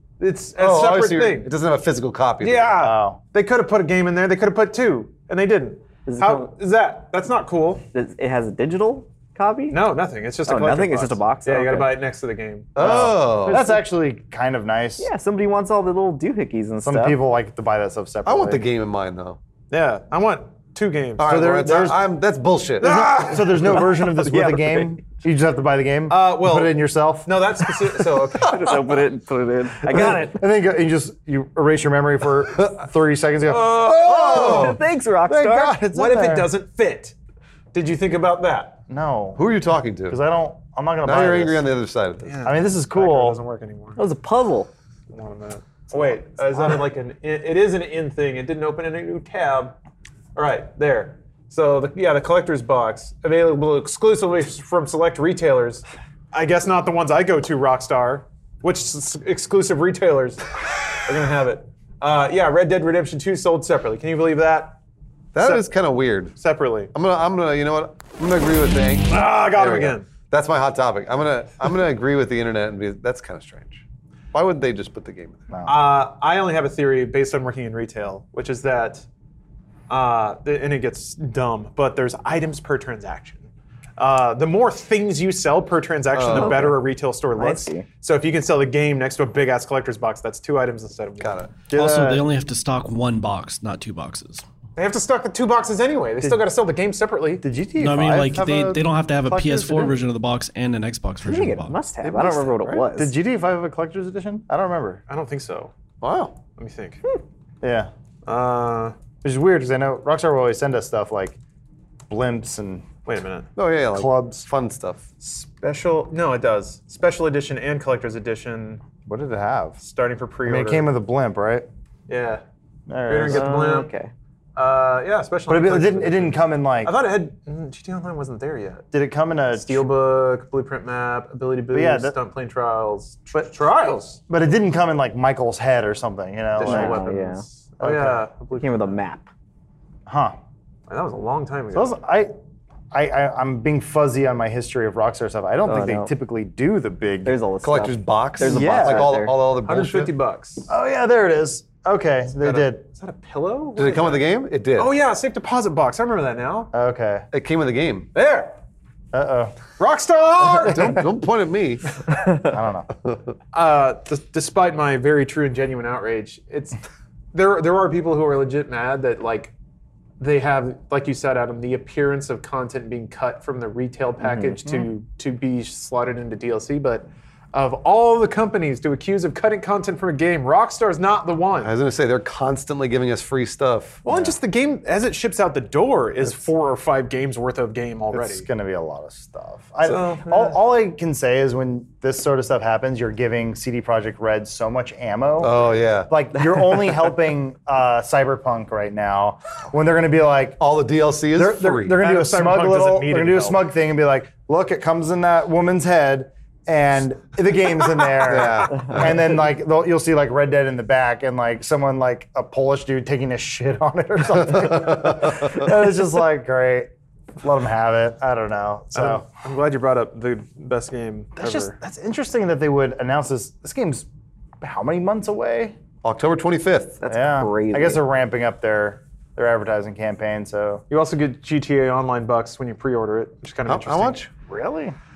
It's a Oh, separate obviously, thing. It doesn't have a physical copy. Yeah! Oh. Wow. They could have put a game in there, they could have put two, and they didn't. Is it How called- is that? That's not cool. Does- It has a digital copy? No, nothing. It's just a Oh, collector's nothing? It's just a box? Yeah, you Oh, gotta okay. buy it next to the game. Oh, That's actually kind of nice. Yeah, somebody wants all the little doohickeys and Some stuff. people like to buy that stuff separately. I want the game in mind though. Yeah, I want two games. All right, there- Lawrence, there's- I, am that's bullshit. So there's no version of this with Yeah, a game. You just have to buy the game. Uh, well- put it in yourself. No, that's specific. So, okay. Just open it and put it in. I got it. And then you, go- you just you erase your memory for 30 seconds. You go, Oh! Thanks, Rockstar. thank God, it's what in if it there." doesn't fit? Did you think about that? No, Who are you talking because to? I don't. I'm not gonna Now buy you're this. angry on the other side of this. I mean, this is It cool. doesn't work anymore. That was a puzzle. Hold on a minute. Wait, uh, is that like an? It, it is an in thing. It didn't open in a new tab. All right, there. So the, yeah, the collector's box available exclusively from select retailers. I guess not the ones I go to, Rockstar. Which s- exclusive retailers are gonna have it? Uh, yeah, Red Dead Redemption 2 sold separately. Can you believe that? That is kind of weird. Separately. I'm gonna, I'm gonna, you know what? I'm gonna agree with Dang. Ah, I got him There we go. again. That's my hot topic. I'm gonna, I'm gonna agree with the internet and be. That's kind of strange. Why would they just put the game in there? Uh, I only have a theory based on working in retail, which is that, uh, th- and it gets dumb, but there's items per transaction. Uh, the more things you sell per transaction, the better a retail store looks. see. So if you can sell the game next to a big ass collector's box, that's two items instead of one. Got it. Also, they only have to stock one box, not two boxes. They have to stock the two boxes anyway. They still got to sell the game separately. Did GTA No, I mean, five like have they, a they don't have to have a collector's PS4 edition? version of the box and an Xbox I version think it of the box. must have. I don't remember what it was. Did GTA five have a collector's edition? I don't remember. I don't think so. Wow. Let me think. Yeah, Uh, which is weird because I know Rockstar will always send us stuff like blimps and wait a minute. Oh yeah, like Clubs. fun stuff. Special? No, it does. Special edition and collector's edition, what did it have? starting for pre-order. I mean, it came with a blimp, right? yeah. There it is. Get the Oh, blimp. okay. Uh, yeah, special. But it, and it collector's didn't. It edition. didn't come in like. I thought it had mm, GTA Online wasn't there yet. Did it come in a Steelbook, blueprint map, ability boost, yeah, that- stunt plane trials, tr- trials, But it didn't come in like Michael's head or something, you know? additional like- wow, weapons. Oh yeah, a blueprint. Came with a map. huh? that was a long time ago. Those, I, I, I, I'm being fuzzy on my history of Rockstar stuff. I don't think they no. typically do the big. There's all this Collector's stuff. box. There's a Yeah. box. Like right all, there. all, all the bullshit. 150 bucks. oh yeah, there it is. Okay, they Got a- did. Uh, Is that a pillow? Did it come with the game? It did. Oh yeah, safe deposit box. I remember that now. Okay. It came with the game. There, Uh oh. Rockstar. Don't, don't point at me. I don't know. uh, d- despite my very true and genuine outrage, it's there. There are people who are legit mad that like they have, like you said, Adam, the appearance of content being cut from the retail Mm-hmm. package to to be slotted into DLC. But of all the companies to accuse of cutting content from a game, Rockstar's not the one. I was gonna say they're constantly giving us free stuff. well, and just the game as it ships out the door is four or five games worth of game already. It's going to be a lot of stuff. I, So, all, all I can say is when this sort of stuff happens, you're giving CD Projekt Red so much ammo. Oh yeah. like you're only helping uh, Cyberpunk right now when they're going to be like, all the DLC is they're, free. they're, they're gonna do a Cyberpunk smug doesn't little, need they're any gonna do a help. smug thing and be like, look, it comes in that woman's head, and the game's in there, and then like they'll- you'll see like Red Dead in the back, and like someone like a Polish dude taking a shit on it or something, and it's just like great, let them have it. I don't know. So I'm- I'm glad you brought up the best game that's ever. just that's interesting that they would announce this. This game's how many months away? October 25th. That's Yeah, crazy. I guess they're ramping up their their advertising campaign. So You also get GTA Online bucks when you pre-order it, which is kind of how, interesting. how much? really,